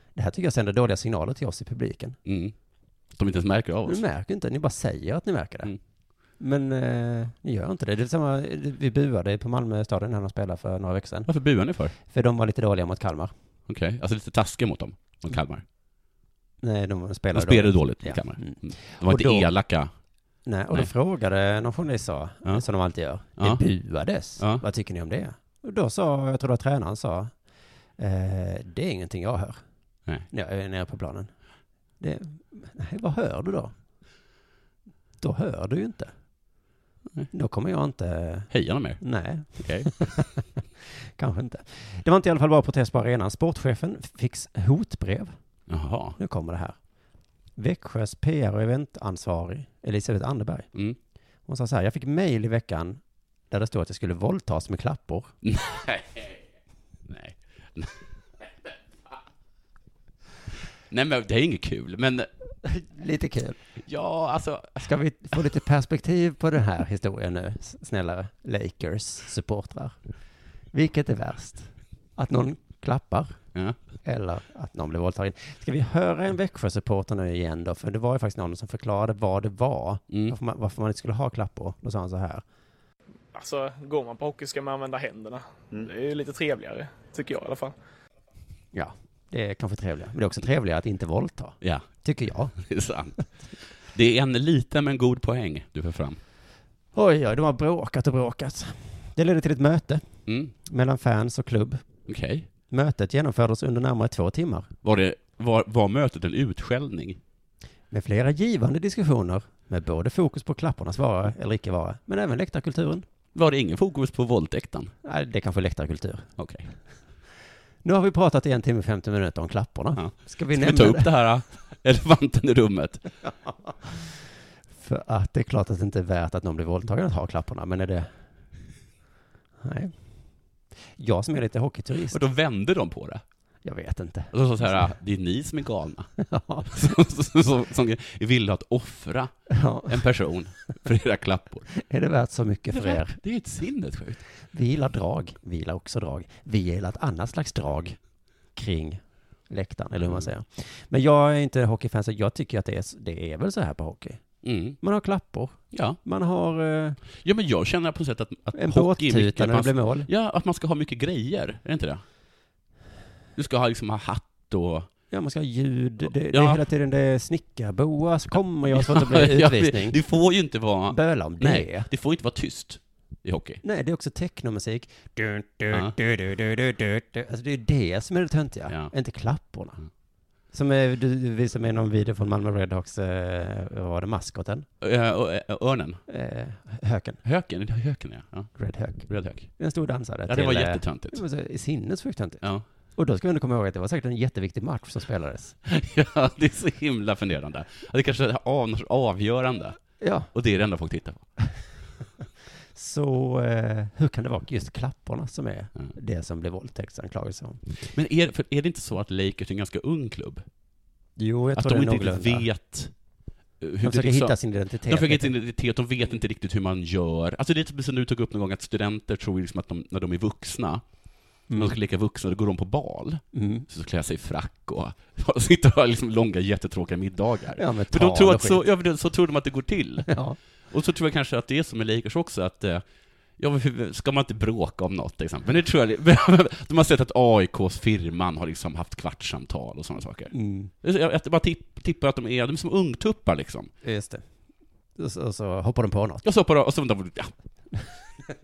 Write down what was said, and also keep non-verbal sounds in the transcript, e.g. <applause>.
Det här tycker jag sänder dåliga signaler till oss i publiken. Mm. De inte ens märker av Ni oss. märker inte, ni bara säger att ni märker det. Mm. Men eh, ni gör inte det. Det är samma, vi buade på Malmö stadion när de spelade för några veckor sedan. Varför buar ni för? För de var lite dåliga mot Kalmar. Okej, alltså lite taskiga mot dem, mot Kalmar. Nej, de De spelade, spelade dåligt mot Ja. Kalmar. Mm. Mm. De var Och inte då- elaka. Nej, och Nej. då frågade någon journalist så, Ja. som de alltid gör. Ja. Det buades. Ja. Vad tycker ni om det? Och då sa, jag tror det var tränaren sa, eh, det är ingenting jag hör. Nej. När jag är nere på planen. Det, nej, vad hör du då? Då hör du ju inte. Nej. Då kommer jag inte, Heja dem mer. nej, Okej. kanske inte. Det var inte i alla fall bara protest på arenan. Sportchefen fick hotbrev. Jaha. Nu kommer det här. Växjös PR och eventansvarig, Elisabeth Anderberg. Mm. Hon sa så här, jag fick mejl i veckan där det stod att jag skulle våldtas med klappor. Nej. <laughs> Nej men det är inget kul, men <laughs> Lite kul. ja, alltså. Ska vi få lite perspektiv på den här historien nu, s- snälla Lakers-supportrar? Vilket är värst? Att någon klappar Ja. eller att någon blir våldtagen? Ska vi höra en Växjö-supporter nu igen då? För det var ju faktiskt någon som förklarade vad det var, Mm. varför, man, varför man inte skulle ha klappor. Då sa han så här. Alltså, går man på hockey ska man använda händerna. Det är ju lite trevligare, tycker jag i alla fall. Ja, det är kanske trevligare. Men det är också trevligare att inte våldta, ja, <laughs> tycker jag. det är sant. Det är en liten men god poäng du för fram. Oj, oj, de har bråkat och bråkat. Det ledde till ett möte Mm. mellan fans och klubb. Okej. Mötet genomfördes under närmare två timmar Var, det, var, var mötet en utskällning? med flera givande diskussioner med både fokus på klappornas vara eller icke vara, men även läktarkulturen. Var det ingen fokus på våldtäkten? Nej, det är kanske är läktarkultur. Okej. Nu har vi pratat i en timme och 50 minuter om klapporna. Ja. Ska vi Ska vi nämna ta upp det? det här äh, elefanten i rummet? För att det är klart att det inte är värt att någon blir våldtagen att ha klapporna, men är det... Nej. Jag som är lite hockeyturist, Och då vände de på det. jag vet inte. Och så sa så här, äh, det är ni som är <laughs> galna. Som, som, som, som vill att offra Ja, en person för era klappor. är det värt så mycket för er? Det är ju ett sinnessjukt. Vi gillar drag. Vi gillar också drag. Vi gillar ett annat slags drag kring läktaren, eller hur Mm. man säger. Men jag är inte hockeyfan, så jag tycker att det är, det är väl så här på hockey. Mm. Man har klappor. Ja. Man har eh, ja, men jag känner på något sätt att, att en hockey är mycket båttuta att när man, det blir mål. Ja, att man ska ha mycket grejer, är det inte det? Du ska ha, liksom, ha hatt och... Ja, man ska ha ljud. Det, det Ja. är hela tiden det är snickarboa. Så kommer <laughs> jag så att det blir Ja, utvisning. Det får ju inte vara... Böla om det. Nej, det får inte vara tyst i hockey. Nej, det är också technomusik. Du, du, Ja. du, du, du, du, du, du. Alltså det är det som är det töntiga, Ja. inte klapporna. Mm. Som är, du du visade mig någon video från Malmö Redhawks, eh, vad var det, maskoten? Ö, ö, ö, örnen. Eh, höken, Höken, det är höken ja. ja. Red Hök. Röd hök. Den stod och dansade Ja, det var till, eh, jättetöntigt. det var så sinnessjukt töntigt. Ja. <laughs> Och då ska vi ändå komma ihåg att det var säkert en jätteviktig match som spelades. ja, det är så himla funderande. Ja, Det kanske är av, något sorts avgörande, Ja, och det är det enda folk tittar på. så eh, hur kan det vara just klapporna som är Ja. det som blev våldtäktsanklagelse om? Men är, för är det inte så att Lakers är en ganska ung klubb? Jo, jag Att tror de det är inte riktigt någorlunda. vet eh, hur De försöker liksom- hitta sin identitet. De försöker hitta lite. sin identitet, de vet inte riktigt hur man gör. Alltså det är typ som du tog upp någon gång, att studenter tror ju liksom att de, när de är vuxna, när de ska leka vuxna, då går de på bal. Mm. Så klär sig i frack och <laughs> och sitter och har liksom långa jättetråkiga middagar. Ja, med För de tal tror och att så, skit. ja, men så tror de att det går till. Ja. Och så tror jag kanske att det är som med Lakers också, att eh, Ja, men hur- ska man inte bråka om något till exempel? Men det tror jag, <laughs> de har sett att AIKs firman har liksom haft kvartssamtal och sådana saker. Mm. Jag, jag bara tipp, tippar att de är, de är som ungtuppar liksom. Just det. Och så, och så hoppar de på något. Jag sa bara, och så de, ja,